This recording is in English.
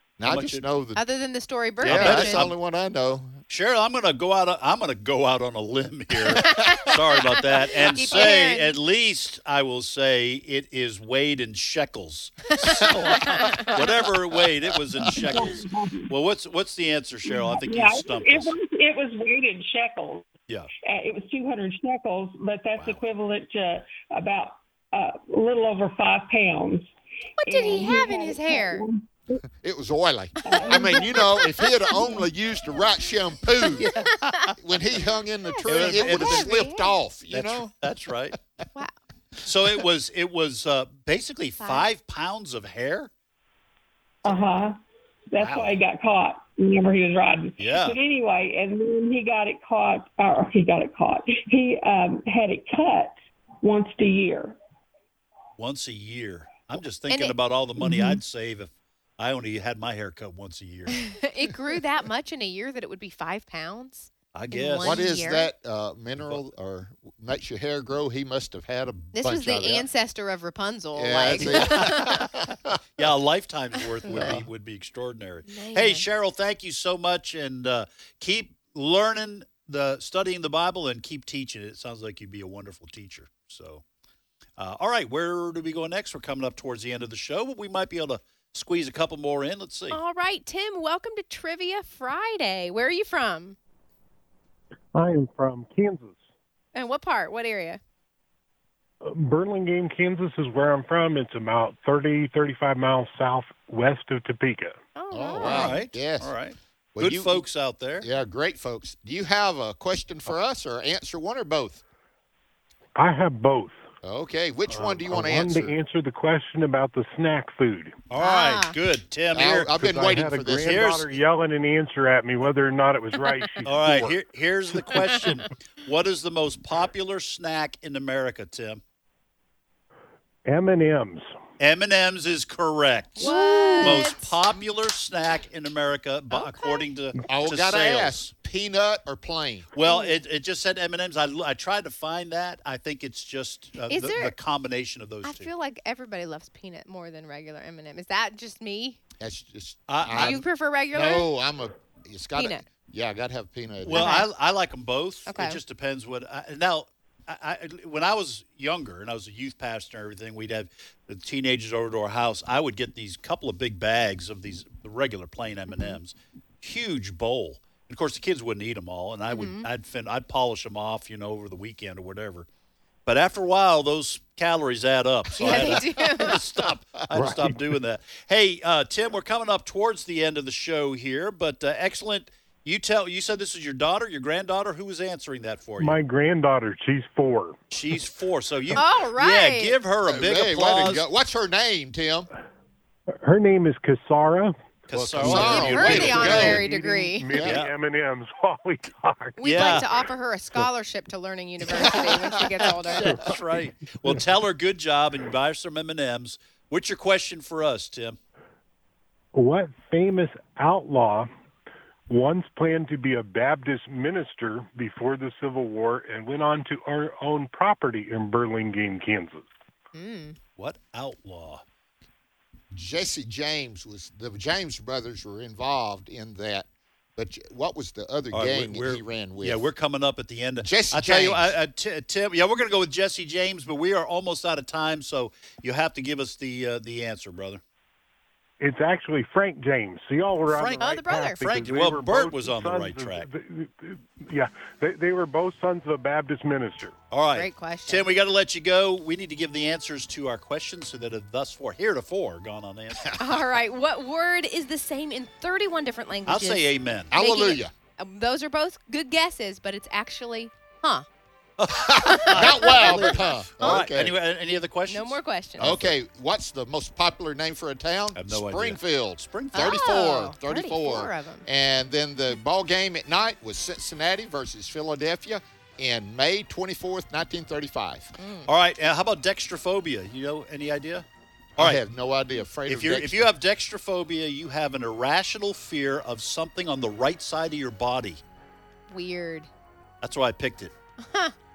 Now How I much just it- know the. Other than the story bird Yeah, bet that's it's- the version. only one I know. Cheryl, I'm gonna go out. On, I'm gonna go out on a limb here. Sorry about that. And Keep say it in. at least I will say it is weighed in shekels. So, whatever it weighed, it was in shekels. Well, what's what's the answer, Cheryl? I think you Yeah, stumped it us. was it was weighed in shekels. Yeah. Uh, it was 200 shekels, but that's Wow. equivalent to about uh, a little over five pounds. What did he And have in had his it cut hair? one- It was oily. I mean, you know, if he had only used the right shampoo when he hung in the tree, would've- it would have it'd've been- slipped off. You That's, know, that's right. Wow. So it was it was uh, basically Five. five pounds of hair. Uh huh. That's Wow. why he got caught. Remember, he was riding. Yeah. But anyway, and then he got it caught, or he got it caught. He um, had it cut once a year. once a year. I'm just thinking it- Mm-hmm. about all the money I'd save if I only had my hair cut once a year. it grew that much in a year that it would be five pounds. I In guess. one what is year. that uh, mineral or makes your hair grow? He must have had a This bunch was the of it. ancestor of Rapunzel. Yeah, like, that's it. Yeah, a lifetime's worth would be would be extraordinary. Hey, Man. Cheryl, thank you so much, and uh, keep learning the studying the Bible and keep teaching it. It sounds like you'd be a wonderful teacher. So, uh, all right, where do we go next? We're coming up towards the end of the show, but we might be able to squeeze a couple more in. Let's see. All right, Tim, welcome to Trivia Friday. Where are you from? I am from Kansas. And what part? What area? Uh, Burlingame, Kansas is where I'm from. It's about 30, 35 miles southwest of Topeka. Oh, Oh, wow. wow. all right, Yes. all right. Well, Good you- folks out there. Yeah, great folks. Do you have a question for us or answer one or both? I have both. Okay, which Uh, one do you I want to wanted answer? to answer the question about the snack food. All right, Ah. good, Tim. I'll- Here, I've been 'Cause I waiting had for a this. Here's- granddaughter yelling an answer at me whether or not it was right. She's All right, four. here, here's the question. what is the most popular snack in America, Tim? M&M's. M&M's is correct. What? Most popular snack in America b- Okay. according to, Oh, to gotta sales. ask, peanut or plain? Well, it, it just said M&M's. I, l- I tried to find that. I think it's just uh, the, Is there- the combination of those I two. feel like everybody loves peanut more than regular M&M. Is that just me? That's just. I- Do you prefer regular? no, I'm a. It's got to. Peanut. Yeah, I gotta have peanut. well, Okay. I, I like them both. Okay. It just depends what. I, now, I, I, when I was younger and I was a youth pastor and everything, we'd have the teenagers over to our house. I would get these couple of big bags of these the regular plain M and M's, huge bowl. And of course, the kids wouldn't eat them all, and I would I'd fin- I'd polish them off, you know, over the weekend or whatever. But after a while, those calories add up. So I had Yeah, to- they do. to stop. I had to stop doing that. Hey, uh, Tim, we're coming up towards the end of the show here, but uh, excellent. You tell. You said this is your daughter, your granddaughter. Who was answering that for you? My granddaughter, she's four. She's four. So you. All right. Yeah, give her a big Hey, way to applause. go. What's her name, Tim? Her name is Kasara. Cassara, Cassara, you Give way her to the go. honorary Eating degree. Many Yeah. M&M's while we talk. We'd Yeah. like to offer her a scholarship to Learning University when she gets older. That's right. Well, tell her good job and buy her some M and M's. What's your question for us, Tim? What famous outlaw once planned to be a Baptist minister before the Civil War and went on to our own property in Burlingame, Kansas? What outlaw? Jesse James was the James brothers were involved in that. But j- what was the other All right, gang we're- that he ran with? Yeah, we're coming up at the end. of- Jesse I tell you, James. I, I, t- Tim. Yeah, we're going to go with Jesse James, but we are almost out of time, so you have to give us the uh, the answer, brother. It's actually Frank James. So y'all were Frank- on the oh, right the brother. path because Frank- they well, were Bert both was on the sons right of- track. th- th- th- yeah, they, they were both sons of a Baptist minister. All right. Great question. Tim, we got to let you go. We need to give the answers to our questions so that have thus far, heretofore, gone unanswered. All right. What word is the same in 31 different I'll languages? say amen. Making it- Hallelujah. Um, Those are both good guesses, but it's actually, huh? Not wow, but huh. All right. Oh, okay. Anyway, a- any other questions? No more questions. Okay, what's the most popular name for a town? I have no idea. Springfield. Springfield. 34, Oh, 34. 34 of 'em. And then the ball game at night was Cincinnati versus Philadelphia in May 24th, 1935. Hmm. All right. Uh, how about dextrophobia? You know, any idea? All I right. have no idea. Afraid If of you Dexter. if you have dextrophobia, you have an irrational fear of something on the right side of your body. Weird. That's why I picked it.